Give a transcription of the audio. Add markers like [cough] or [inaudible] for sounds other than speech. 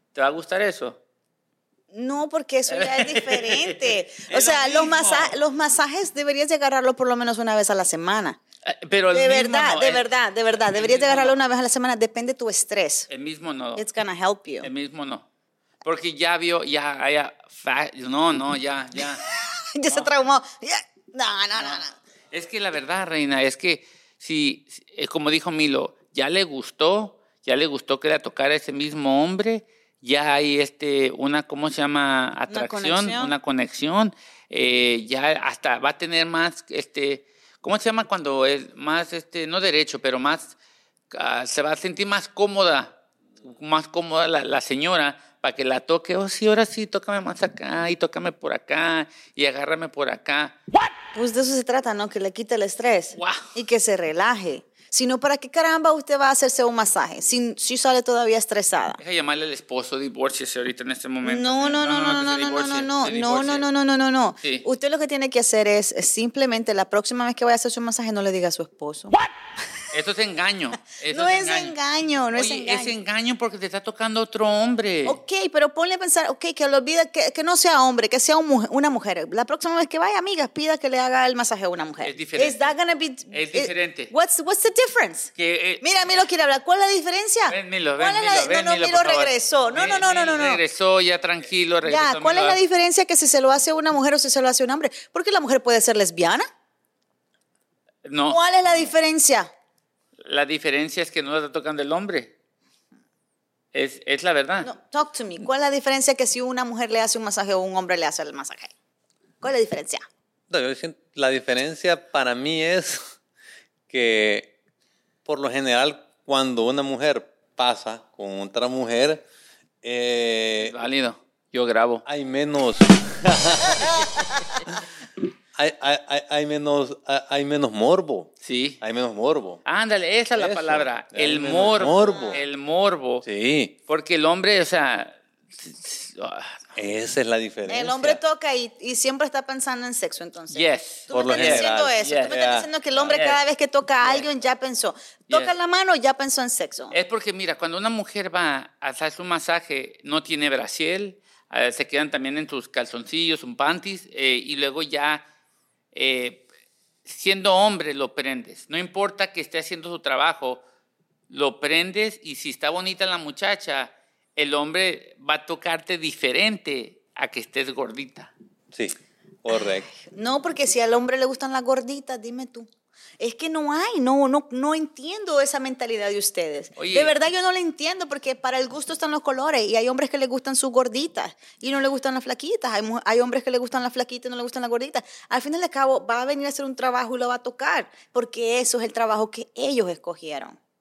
¿Te va a gustar eso? No, porque eso ya es diferente. [laughs] Es o lo sea, los, mismo. masa- los masajes deberías de agarrarlo por lo menos una vez a la semana. Eh, Pero el De mismo verdad, no, de el- verdad, de verdad, el deberías de mismo agarrarlo no. una vez a la semana, depende de tu estrés. El mismo no. Em, It's gonna help you. El mismo no. Porque ya vio, ya, ya, fa- no, no, ya, ya. [laughs] ya se traumó. Ya- No, no, no, no. Es que la verdad, reina, es que si, si- eh, como dijo Milo, ya le gustó, ya le gustó que la tocara ese mismo hombre, ya hay este, una, ¿cómo se llama? Atracción, conexión. una conexión, eh, ya hasta va a tener más, este, ¿cómo se llama cuando es más, este, no derecho, pero más, ah, se va a sentir más cómoda, más cómoda la, la señora para que la toque, oh sí, ahora sí, tócame más acá y tócame por acá y agárrame por acá. Pues de eso se trata, ¿no? Que le quite el estrés Guau. y que se relaje. Si no, ¿para qué caramba usted va a hacerse un masaje si, si sale todavía estresada? Deja llamarle al esposo, divórciese ahorita en este momento. No, no, no, no, no, que se no, no, no, divorcie, no, se no, no, divorcie. no, no, no, no, no. Sí. Usted lo que tiene que hacer es eh, simplemente la próxima vez que vaya a hacerse un masaje no le diga a su esposo. Eso [laughs] es engaño. eso No es engaño, no es Oye, engaño. Es engaño porque te está tocando otro hombre. Ok, pero ponle a pensar, ok, que lo olvida, que, que no sea hombre, que sea un mujer- una mujer. La próxima vez que vaya, amigas, pida que le haga el masaje a una mujer. Es diferente. Is that gonna be- Es diferente. What's, what's the difference? Que, eh, Mira, Milo quiere hablar. ¿Cuál es la diferencia? ven, Milo, ¿Cuál ven, es la- Milo, ven, No, no, Milo, Milo por favor. regresó. No, Ven, no, no, no, Milo no, no. Regresó ya tranquilo, regresó. Ya, ¿cuál es Milo. la diferencia que si se lo hace a una mujer o si se lo hace a un hombre? Porque la mujer puede ser lesbiana. No, ¿Cuál es la diferencia? la diferencia es que no la está tocando el hombre. Es, es la verdad. No, talk to me. ¿Cuál es la diferencia que si una mujer le hace un masaje o un hombre le hace el masaje? ¿Cuál es la diferencia? No, yo siento- la diferencia para mí es que por lo general cuando una mujer pasa con otra mujer eh, [laughs] Válido. Yo grabo. hay menos hay, hay, hay- hay menos, hay, hay menos morbo. Sí. Hay menos morbo. Ándale, esa es la Eso, palabra. hay El menos morbo. morbo. El morbo. Sí, Porque el hombre, o sea. s- s- ah, esa es la diferencia. El hombre toca y, y siempre está pensando en sexo, entonces. Yes. Tú Por me lo estás diciendo general. eso. Yes. Tú me Yeah. estás diciendo que el hombre Yes. cada vez que toca a alguien ya pensó. Toca Yes. la mano, ya pensó en sexo. Es porque, mira, cuando una mujer va a hacerse un masaje, no tiene brasiel, eh, se quedan también en sus calzoncillos, un panties, eh, y luego ya, eh, siendo hombre, lo prendes. No importa que esté haciendo su trabajo, lo prendes y si está bonita la muchacha, el hombre va a tocarte diferente a que estés gordita. Sí, correcto. No, porque si al hombre le gustan las gorditas, dime tú. Es que no hay, no, no, no entiendo esa mentalidad de ustedes. Oye. De verdad yo no la entiendo porque para el gusto están los colores y hay hombres que les gustan sus gorditas y no les gustan las flaquitas. Hay, mu- hay hombres que les gustan las flaquitas y no les gustan las gorditas. Al final de cabo va a venir a hacer un trabajo y lo va a tocar porque eso es el trabajo que ellos escogieron.